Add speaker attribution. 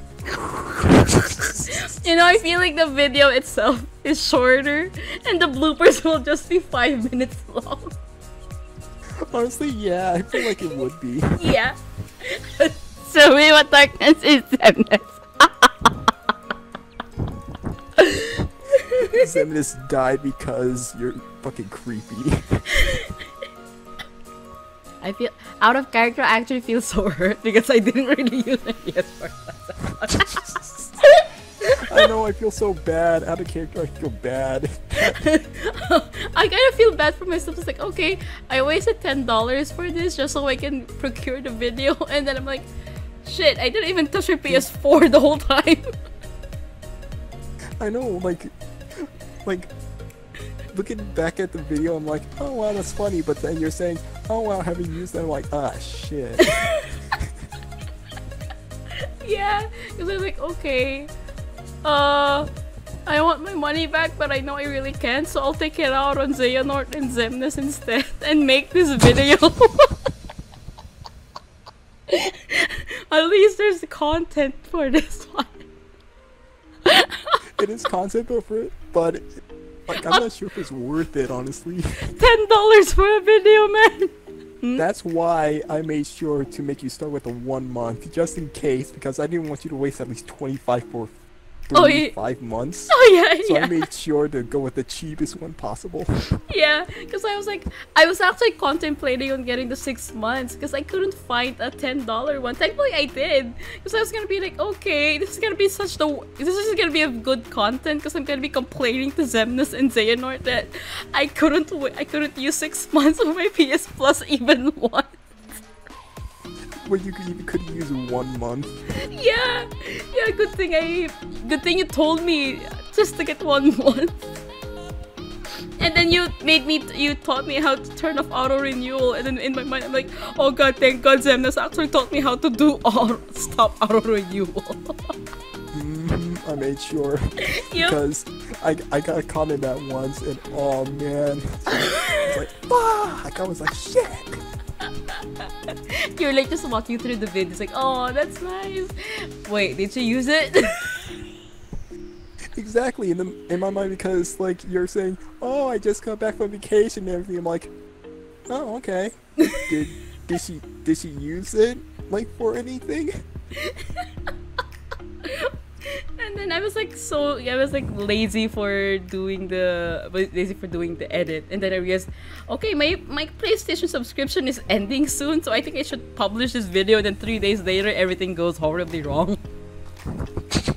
Speaker 1: You know, I feel like the video itself is shorter and the bloopers will just be five minutes long.
Speaker 2: Honestly, yeah, I feel like it would be.
Speaker 1: Yeah. So me what darkness is Xemnas.
Speaker 2: Zeminus died because you're fucking creepy.
Speaker 1: I feel out of character I actually feel so hurt because I didn't really use a PS4.
Speaker 2: I know, I feel so bad. Out of character, I feel bad.
Speaker 1: I kind of feel bad for myself. It's like, okay, I wasted ten dollars for this just so I can procure the video, and then I'm like, shit, I didn't even touch my PS4 the whole time.
Speaker 2: I know, like, like, looking back at the video, I'm like, oh wow, that's funny. But then you're saying, oh wow, having used that, I'm like, ah, shit.
Speaker 1: yeah, because I was like, okay, uh, I want my money back, but I know I really can't, so I'll take it out on Xehanort and Xemnas instead and make this video. At least there's content for this one.
Speaker 2: it is concept for it, but like, I'm not sure if it's worth it, honestly.
Speaker 1: Ten dollars for a video, man.
Speaker 2: That's why I made sure to make you start with a one month, just in case, because I didn't want you to waste at least 25 for
Speaker 1: Oh, yeah.
Speaker 2: five months.
Speaker 1: Oh yeah,
Speaker 2: So
Speaker 1: yeah.
Speaker 2: I made sure to go with the cheapest one possible.
Speaker 1: Yeah, because I was like, I was actually contemplating on getting the six months because I couldn't find a ten dollar one. Thankfully, I did because I was gonna be like, okay, this is gonna be such the this is gonna be a good content because I'm gonna be complaining to Xemnas and Xehanort that I couldn't I couldn't use six months of my PS Plus even once.
Speaker 2: Where you could could use one month.
Speaker 1: Yeah, yeah. Good thing I good thing you told me just to get one month. And then you made me, you taught me how to turn off auto renewal. And then in my mind, I'm like, oh god, thank god, Xemnas actually taught me how to do auto, stop auto renewal.
Speaker 2: hmm I made sure
Speaker 1: yep.
Speaker 2: because I, I got a comment that once and oh man, I was like fuck. I was like shit.
Speaker 1: You're like just walking through the vid. It's like, oh, that's nice. Wait, did you use it?
Speaker 2: Exactly in the in my mind because like you're saying, oh I just got back from vacation and everything. I'm like, oh okay. Did did she did she use it like for anything?
Speaker 1: I was like so I was like lazy for doing the lazy for doing the edit. And then I realized, okay, my my PlayStation subscription is ending soon, so I think I should publish this video. And then three days later, everything goes horribly wrong.